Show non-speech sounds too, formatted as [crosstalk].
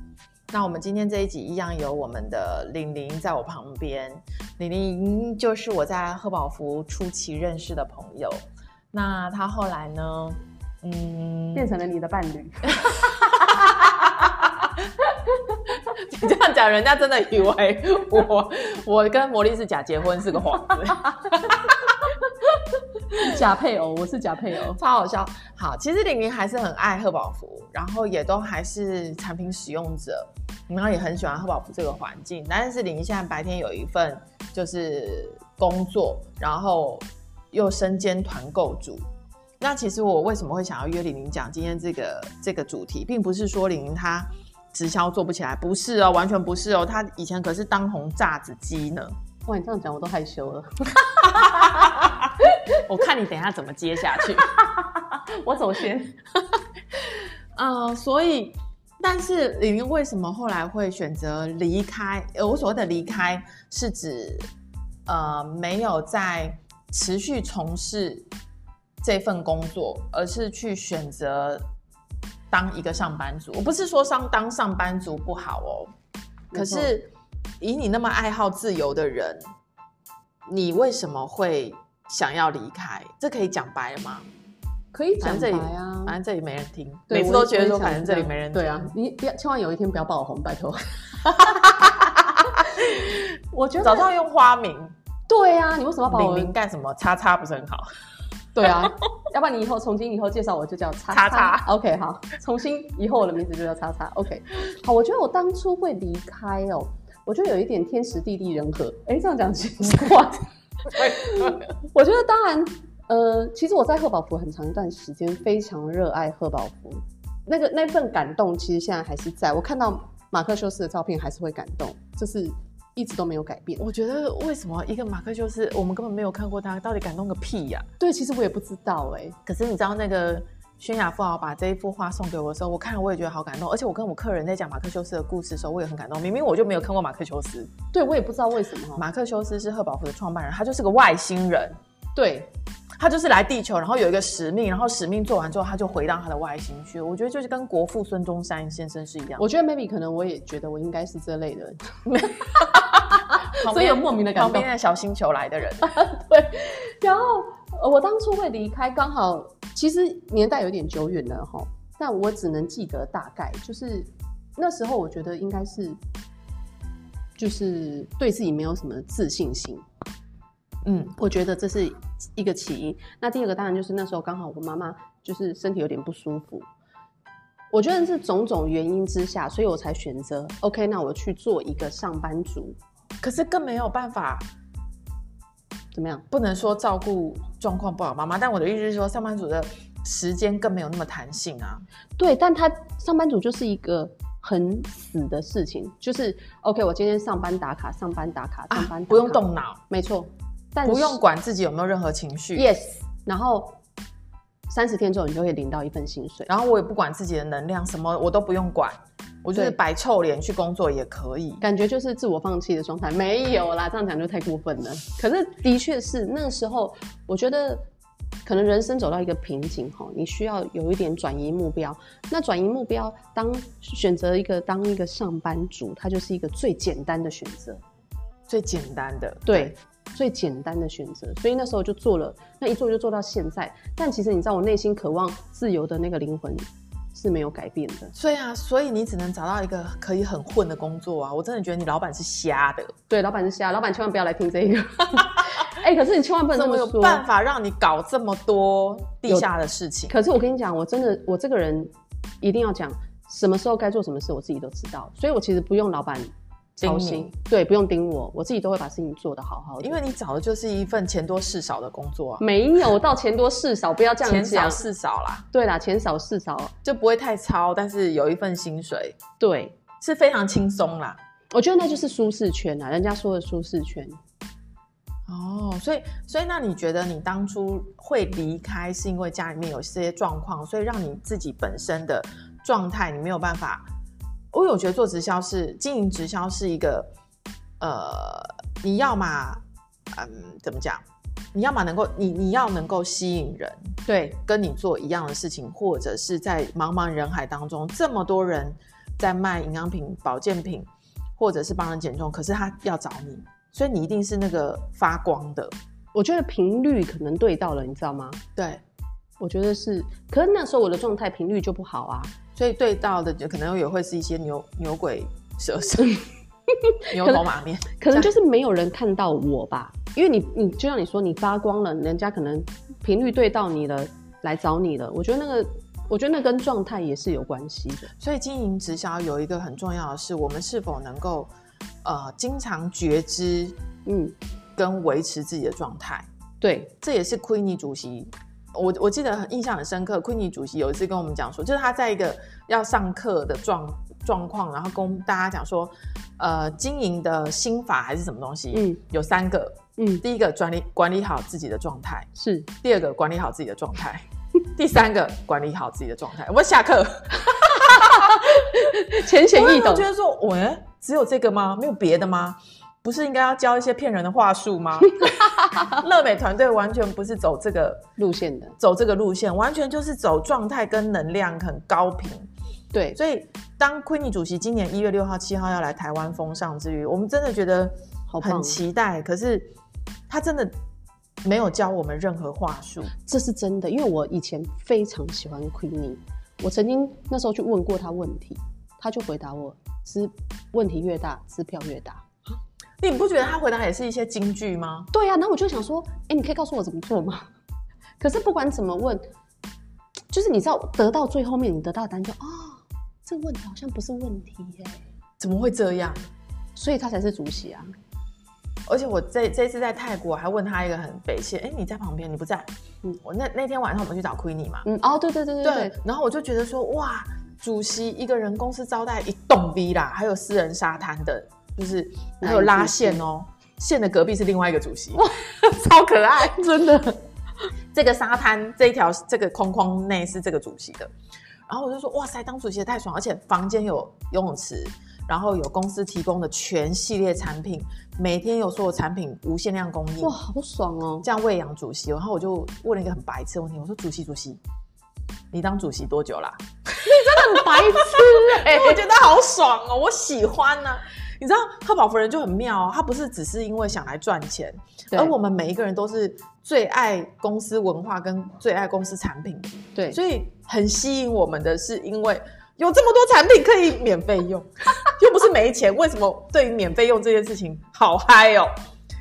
那我们今天这一集一样有我们的玲玲在我旁边，玲玲就是我在贺宝福初期认识的朋友。那她后来呢？嗯，变成了你的伴侣。你 [laughs] 这样讲，人家真的以为我我跟魔力是假结婚是个幌子。 [laughs] 假配偶，我是假配偶。超好笑。好，其实玲玲还是很爱贺宝福，然后也都还是产品使用者，然后也很喜欢贺宝福这个环境。但是玲玲现在白天有一份就是工作，然后又身兼团购主。那其实我为什么会想要约玲玲讲今天这个这个主题，并不是说玲玲她直销做不起来，不是哦，完全不是哦。她以前可是当红炸子鸡呢。哇，你这样讲我都害羞了。我看你等一下怎么接下去。 [laughs] 我走先。嗯，所以，但是玲玲为什么后来会选择离开？呃，我所谓的离开是指，呃，没有在持续从事这份工作，而是去选择当一个上班族。我不是说上当上班族不好哦，没错可是以你那么爱好自由的人，你为什么会想要离开？这可以讲白了吗？可以反讲正这白里啊。反正这里没人听，对每次都觉得我说也想反正这里没人听。对啊，你不要，千万有一天不要爆红，拜 [laughs] 托。我觉早知得道用花名，对啊，你为什么要把玲我？玲干什么？叉叉不是很好？对啊，要不然你以后从今以后介绍我就叫叉叉叉 OK，好，从今以后我的名字就叫叉叉。OK，好，我觉得我当初会离开哦，我觉得有一点天时地利人和。哎，这样讲奇怪。我觉得当然，呃，其实我在贺宝福很长一段时间非常热爱贺宝福，那个那份感动其实现在还是在。我看到马克修斯的照片还是会感动，就是一直都没有改变。 [laughs] 我觉得为什么一个马克就是我们根本没有看过他，到底感动个屁呀、 [laughs] 对，其实我也不知道哎、可是你知道那个宣雅富豪把这一幅画送给我的时候，我看了我也觉得好感动，而且我跟我客人在讲马克修斯的故事的时候，我也很感动。明明我就没有看过马克修斯，对我也不知道为什么哈。马克修斯是赫宝福的创办人，他就是个外星人，对，他就是来地球，然后有一个使命，然后使命做完之后，他就回到他的外星去。我觉得就是跟国父孙中山先生是一样的，我觉得 maybe 可能我也觉得我应该是这类的人，旁所边以有莫名的感旁动边。的小星球来的 [laughs] 人。对，然后呃我当初会离开，刚好其实年代有点久远了哈，但我只能记得大概，就是那时候我觉得应该是就是对自己没有什么自信心，嗯，我觉得这是一个起因。那第二个当然就是那时候刚好我妈妈就是身体有点不舒服，我觉得是种种原因之下，所以我才选择 OK，那我去做一个上班族，可是更没有办法，怎么样？不能说照顾状况不好妈妈，但我的意思是说，上班族的时间更没有那么弹性啊。对，但他上班族就是一个很死的事情，就是 OK，我今天上班打卡，上班打卡，上班啊打卡、不用，动脑，没错，但不是用管自己有没有任何情绪 yes，然后三十天之后你就会领到一份薪水，然后我也不管自己的能量，什么我都不用管，我就是对摆臭脸去工作也可以。感觉就是自我放弃的状态，没有啦，这样讲就太过分了。可是的确是那个时候，我觉得可能人生走到一个瓶颈哈，你需要有一点转移目标。那转移目标，当选择一个当一个上班族，它就是一个最简单的选择。最简单的，对，最简单的选择。所以那时候就做了，那一做就做到现在。但其实你知道，我内心渴望自由的那个灵魂是没有改变的。所以啊，所以你只能找到一个可以很混的工作啊！我真的觉得你老板是瞎的，对，老板是瞎，老板千万不要来听这一个。 [laughs] 哎、可是你千万不能怎这么么有说。办法让你搞这么多地下的事情？可是我跟你讲，我真的，我这个人一定要讲，什么时候该做什么事，我自己都知道。所以我其实不用老板操叮心你，对，不用盯我，我自己都会把事情做得好好的。因为你找的就是一份钱多事少的工作啊，没有到钱多事少，不要这样钱少讲。事少啦。对啦，钱少事少，就不会太超，但是有一份薪水对，是非常轻松啦。我觉得那就是舒适圈啊，人家说的舒适圈。哦，所以所以那你觉得你当初会离开，是因为家里面有这些状况，所以让你自己本身的状态你没有办法？因为我有觉得做直销是经营直销是一个，呃，你要嘛，嗯，怎么讲？你要么能够，你你要能够吸引人，对，跟你做一样的事情，或者是在茫茫人海当中，这么多人在卖营养品、保健品，或者是帮人减重，可是他要找你，所以你一定是那个发光的。我觉得频率可能对到了，你知道吗？对，我觉得是，可是那时候我的状态频率就不好啊。所以对到的就可能也会是一些牛牛鬼蛇神、牛头马面。可能就是没有人看到我吧，因为你，你就像你说，你发光了，人家可能频率对到你了，来找你了。我觉得那个，我觉得那跟状态也是有关系的。所以经营直销有一个很重要的是，我们是否能够呃经常觉知嗯，跟维持自己的状态。对，这也是 Queenie 主席，我我记得很印象很深刻。Queenie 主席有一次跟我们讲说，就是他在一个要上课的状状况，然后跟大家讲说，呃，经营的心法还是什么东西，嗯有三个。嗯，第一个管理管理好自己的状态，是， [laughs] 第二个管理好自己的状态，第三个管理好自己的状态。我下课，浅显易啊我懂觉。得说，喂，只有这个吗？没有别的吗？不是应该要教一些骗人的话术 [laughs] 吗？乐美团队完全不是走这个路线的，走这个路线，完全就是走状态跟能量很高频。对，所以，当 Queenie 主席今年一月六号、七号要来台湾风尚之余，我们真的觉得好棒很期待。可是，他真的没有教我们任何话术。这是真的，因为我以前非常喜欢 Queenie，我曾经那时候去问过她问题，她就回答我：支问题越大，支票越大。你不觉得他回答也是一些金句吗？对呀、啊，然后我就想说，哎，你可以告诉我怎么做吗？ [laughs] 可是不管怎么问，就是你知道，得到最后面，你得到的答案就啊、哦，这个问题好像不是问题耶，怎么会这样？所以他才是主席啊。而且我这这次在泰国还问他一个很北切，哎、你在旁边，你不在。嗯嗯，我那那天晚上我们去找 Queenie 嘛，嗯，哦，对对对对对对，，然后我就觉得说，哇，主席一个人公司招待一栋 V 啦，还有私人沙滩的，就是还有拉线哦，线的隔壁是另外一个主席，哇，超可爱。 [laughs] [laughs] 真的，这个沙滩这一条这个框框内是这个主席的，然后我就说，哇塞，当主席也太爽，而且房间有游泳池。然后有公司提供的全系列产品，每天有所有产品无限量供应，哇，好爽哦。这样喂养主席，然后我就问了一个很白痴的问题，我说：“主席，主席，你当主席多久啦、很白痴哎、哎、我觉得好爽哦，我喜欢呢、你知道贺宝夫人就很妙、哦，她不是只是因为想来赚钱， [laughs] 对而我们每一个人都是最爱公司文化跟最爱公司产品，对，所以很吸引我们的是因为有这么多产品可以免费用， [laughs] 又不是没钱，为什么对于免费用这件事情好嗨哦？